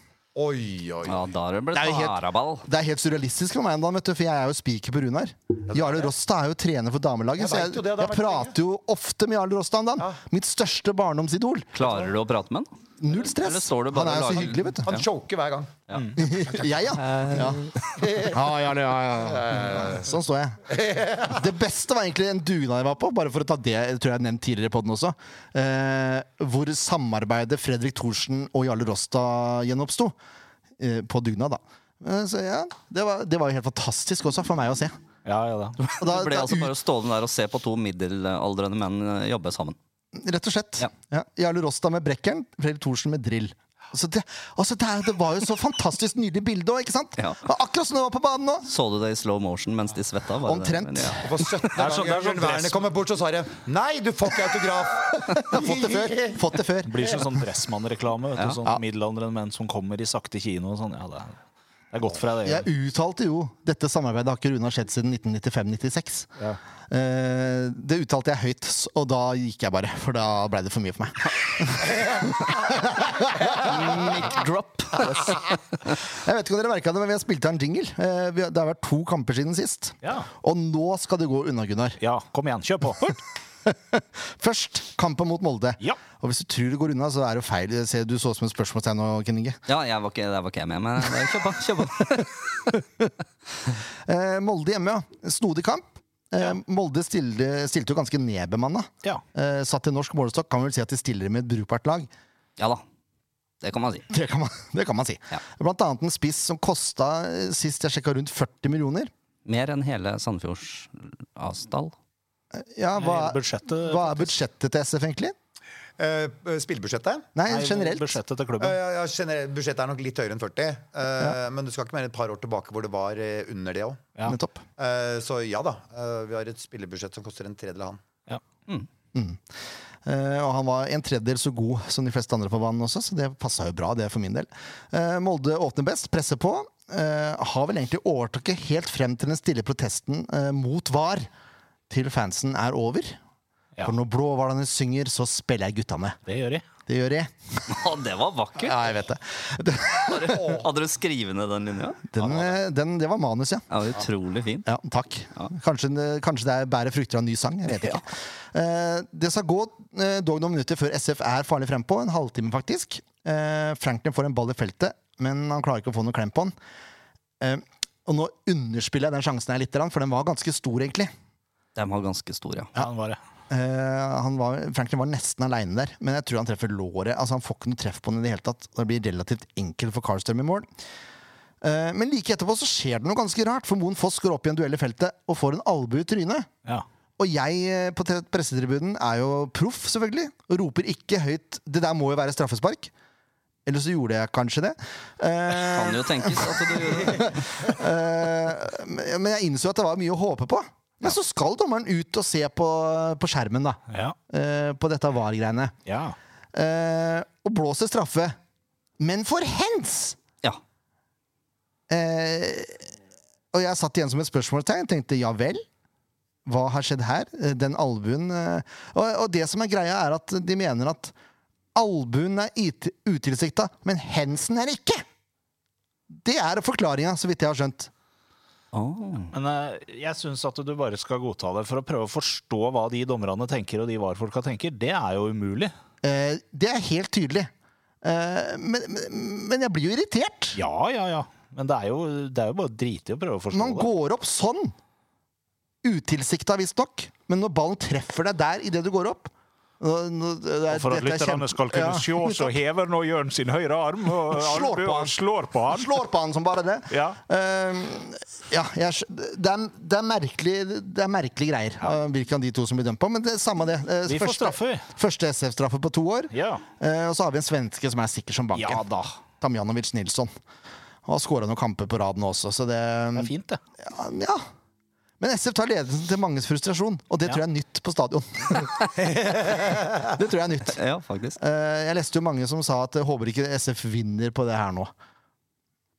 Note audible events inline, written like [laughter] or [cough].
Oi, oi. Ja, da er det blitt Det er jo helt- haraball. Det er helt surrealistisk for meg, enda, vet du, for jeg er jo speaker på Runar. Jarle Rosta er jo trener for damelaget, Jeg så vet jeg, jo det, det har jeg vært prater jo ofte med Jarle Rosta om dagen. Mitt største barndomsidol. Klarer du å prate med han? Null Eller stress. står du Han bare er jo og så lager- hyggelig, vet du. Han choker hver gang. Jeg, ja. Eh, ja. Ja, ja, ja, ja, ja. Sånn står jeg. Det beste var egentlig en dugnad jeg var på, bare for å ta det jeg tror jeg har nevnt tidligere i podden også, eh, hvor samarbeidet Fredrik Thorsen og Jarle Rosta gjenoppsto. Eh, på dugnad, da. Eh, så ja, det var, det var jo helt fantastisk også, for meg å se. Ja, ja, da. Og da, Du ble da, altså bare stående der og se på to middelaldrende menn eh, jobbe sammen. ut- mm, rett og slett. Ja. Ja. Jarle Rosta med brekkeren, Fredrik Thorsen med drill. Altså det, altså det, er- det var jo så fantastisk nydelig bilde òg, ikke sant? Ja. Og Akkurat som det var på banen nå. Så du det i slow motion mens de svetta? var det det? Omtrent. Men ja. Og for 17. er gang sånn- det er sånn Jørn Werner dress- kommer bort, så svarer jeg nei, du får ikke autograf. Fått det før. Fått det før. Blir som sånn Dressmann-reklame. vet du, Sånn Ja. Middelaldrende menn som kommer i sakte kino. og Sånn. Ja, det er Det er godt for deg, det. Jeg uttalte jo dette samarbeidet har ikke Runar sett siden 1995-96. Eh, det uttalte jeg høyt, s- og da gikk jeg bare, for da blei det for mye for meg. [laughs] Mic drop. Jeg vet ikke om dere merket det, men vi har spilt av en jingle. Eh, vi har, det har vært to kamper siden sist. Ja. Og nå skal det gå unna, Gunnar. [laughs] Ja, kom igjen. Kjør på. Fort! Først kampen mot Molde. Ja. Og hvis du tror det går unna, så er det jo feil. Jeg ser Du så ut som et spørsmålstegn nå, Ken Inge. Ja, jeg var ikke, der var ikke jeg med, men det er- kjør på. Kjør på. Eh, Molde hjemme, ja. Snodig kamp. Eh, Molde stilte, stilte jo ganske nedbemanna. Ja. Eh, satt i norsk målestokk kan vi vel si at de stiller med et brukbart lag. [laughs] Ja da. Det kan man si. Det kan man, det kan man si. Ja. Blant annet en spiss som kosta eh, sist jeg sjekka rundt 40 millioner. Mer enn hele Sandefjords avstall. Ja, hva, Hele budsjettet, hva er budsjettet til SF, egentlig? [laughs] Eh, spillebudsjettet? Nei, Nei, generelt. Budsjettet til Eh, klubben. ja, generelt, budsjettet er nok litt høyere enn 40, eh, men du skal ikke mer enn et par år tilbake hvor det var eh, under det òg. Ja. Nettopp. så ja da, eh, vi har et spillebudsjett som koster en tredjedel av han. Ja. Eh, og han var en tredjedel så god som de fleste andre på banen også, så det passa jo bra, det for min del. Eh, Molde åpner best, presser på. Eh, har vel egentlig overtaket helt frem til den stille protesten eh, mot VAR til fansen er over. Ja. For når blåhvalene synger, så spiller jeg gutta med. Det gjør de. Det gjør jeg. Å, det var vakkert! Ja, jeg vet det. Hadde du skrevet ned den linja? Den, eh, den, det var manus, ja. Ja, utrolig fin. Ja, takk. Kanskje, det- kanskje det er bærer frukter av en ny sang. Jeg vet ikke. Eh, det skal gå eh, dog noen minutter før SF er farlig frempå. En halvtime, faktisk. Eh, Franklin får en ball i feltet, men han klarer ikke å få noen klem på den. Eh, og nå underspiller jeg den sjansen her litt, for den var ganske stor, egentlig. Den var ganske stor, ja. Ja, han var det. Eh, han var, Franklin var nesten aleine der, men jeg tror han treffer låret. Altså Han får ikke noe treff på den i det hele tatt. og Det blir relativt enkelt for Karlstrøm i mål. Eh, men like etterpå så skjer det noe ganske rart, for Moen Foss går opp i en duell i feltet og får en albue i trynet. Ja. Og jeg eh, på te- pressetribunen er jo proff, selvfølgelig, og roper ikke høyt 'det der må jo være straffespark'. Eller så gjorde jeg kanskje det. Eh, Kan jo tenkes at du gjorde [laughs] det. eh, men men jeg innså at det var mye å håpe på. Men så skal dommeren ut og se på, på skjermen, da. Ja. eh, på dette VAR-greiene. ja. Eh, og blåser straffe. Men for hands! Ja. Eh, og jeg satt igjen som et spørsmålstegn. Tenkte ja vel? Hva har skjedd her? Eh, Den albuen eh, og, og det som er greia, er at de mener at albuen er it- utilsikta, men handsen er ikke! Det er forklaringa, så vidt jeg har skjønt. Å. Men eh, jeg syns at du bare skal godta det. For å prøve å forstå hva de dommerne tenker, og de VAR-folka tenker, det er jo umulig. Eh, det er helt tydelig. Eh, men, men, men jeg blir jo irritert. Ja, ja, ja. Men det er jo, det er jo bare dritig å prøve å forstå Man det. går opp sånn. Utilsikta, visstnok. Men når ballen treffer deg der idet du går opp nå- nå- det er- For dette at er lytterne kjempe- skal kunne Ja. se, [laughs] så hever nå Jørn sin høyre arm og Slår på albu han. og slår på han. Slår på han som bare det. Ja. Ehm, ja jeg, skj- det, er, det, er merkelig, det er merkelige greier, eh, hvilke av de to som blir dømt på. Men det er samme det. Eh, Vi får straffe, vi. Første SF-straffe på to år. Ja. Eh, og så har vi en svenske som er sikker som banken. Ja da. Damjanovic Nilsson. Han har skåra noen kamper på rad nå også, så Det det er fint, det. Ja, ja. Men SF tar ledelsen til manges frustrasjon, og det Ja. tror jeg er nytt på [laughs] stadion. det tror jeg er nytt. Ja, faktisk. Eh, Jeg leste jo mange som sa at jeg håper ikke SF vinner på det her nå.